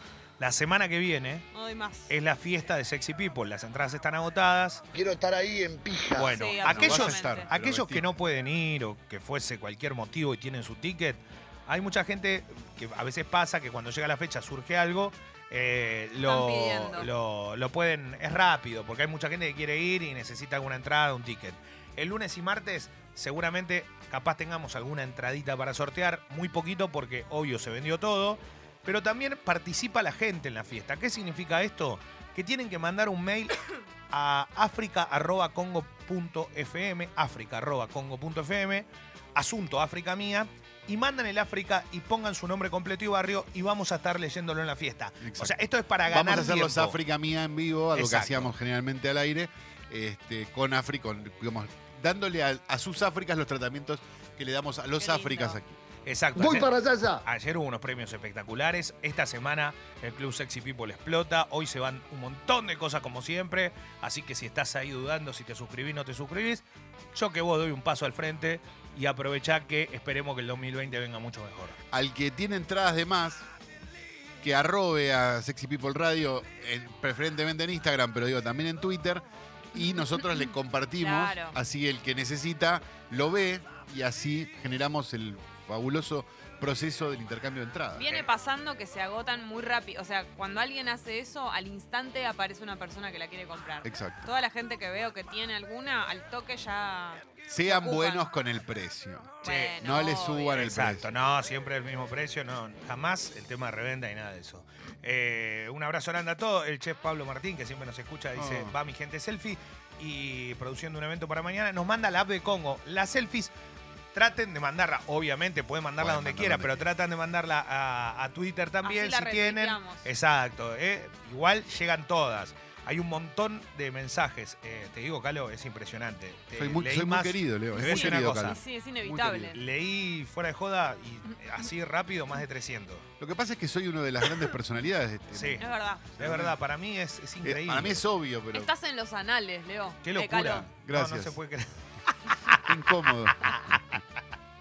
La semana que viene No doy más. es la fiesta de Sexy People. Las entradas están agotadas. Quiero estar ahí en pija. Bueno, Sí, no aquellos, vas a estar, pero aquellos que vestido. no pueden ir o que fuese cualquier motivo y tienen su ticket, hay mucha gente que a veces pasa que cuando llega la fecha surge algo, eh, lo, pidiendo. lo- lo pueden, es rápido, porque hay mucha gente que quiere ir y necesita alguna entrada, un ticket. El lunes y martes seguramente capaz tengamos alguna entradita para sortear, muy poquito porque obvio se vendió todo, pero también participa la gente en la fiesta. ¿Qué significa esto? Que tienen que mandar un mail a africa.congo.fm, africa.congo.fm, asunto África Mía, y mandan el África y pongan su nombre completo y barrio y vamos a estar leyéndolo en la fiesta. Exacto. O sea, esto es para ganar Vamos a hacer los tiempo. África Mía en vivo, algo que Exacto. hacíamos generalmente al aire, este, con África, con- digamos, dándole a, a sus Áfricas los tratamientos que le damos a los Qué lindo. Áfricas aquí. Exacto. Voy Ayer- para allá ya. Ayer hubo unos premios espectaculares. Esta semana el Club Sexy People explota. Hoy se van un montón de cosas como siempre. Así que si estás ahí dudando si te suscribís o no te suscribís, yo que vos doy un paso al frente y aprovechá que esperemos que el 2020 venga mucho mejor. Al que tiene entradas de más, que arrobe a Sexy People Radio, eh, preferentemente en Instagram, pero digo también en Twitter, y nosotros le compartimos, Claro. así el que necesita lo ve y así generamos el fabuloso proceso del intercambio de entradas. Viene pasando que se agotan muy rápido. O sea, cuando alguien hace eso, al instante aparece una persona que la quiere comprar. Exacto. Toda la gente que veo que tiene alguna, al toque ya. Sean ocupan. buenos con el precio. Che, no le obvio. suban el Exacto, precio. no, siempre el mismo precio, no, jamás el tema de reventa y nada de eso. Eh, un abrazo grande a todos. El chef Pablo Martín, que siempre nos escucha, dice, Oh. va mi gente selfie y produciendo un evento para mañana, nos manda la app de Congo. Las selfies, traten de mandarla, obviamente, pueden mandarla Pueden donde mandar quiera, donde pero quiera. tratan de mandarla a, a Twitter también, Así la si tienen. retuiteamos. Exacto, eh, igual llegan todas. Hay un montón de mensajes. Eh, te digo, Calo, es impresionante. Te- Soy muy, leí soy muy más- querido, Leo. te Es voy a muy decir una querido, cosa. Cala. Y sí, es Muy inevitable. Leí fuera de joda y eh, así rápido más de 300. Lo que pasa es que soy una de las grandes personalidades. de este- Sí. Es verdad. Es verdad, para mí es, es Eh, increíble. para mí es obvio, pero Estás en los anales, Leo. Qué de locura. Caló. Gracias. No, no se puede creer. qué incómodo.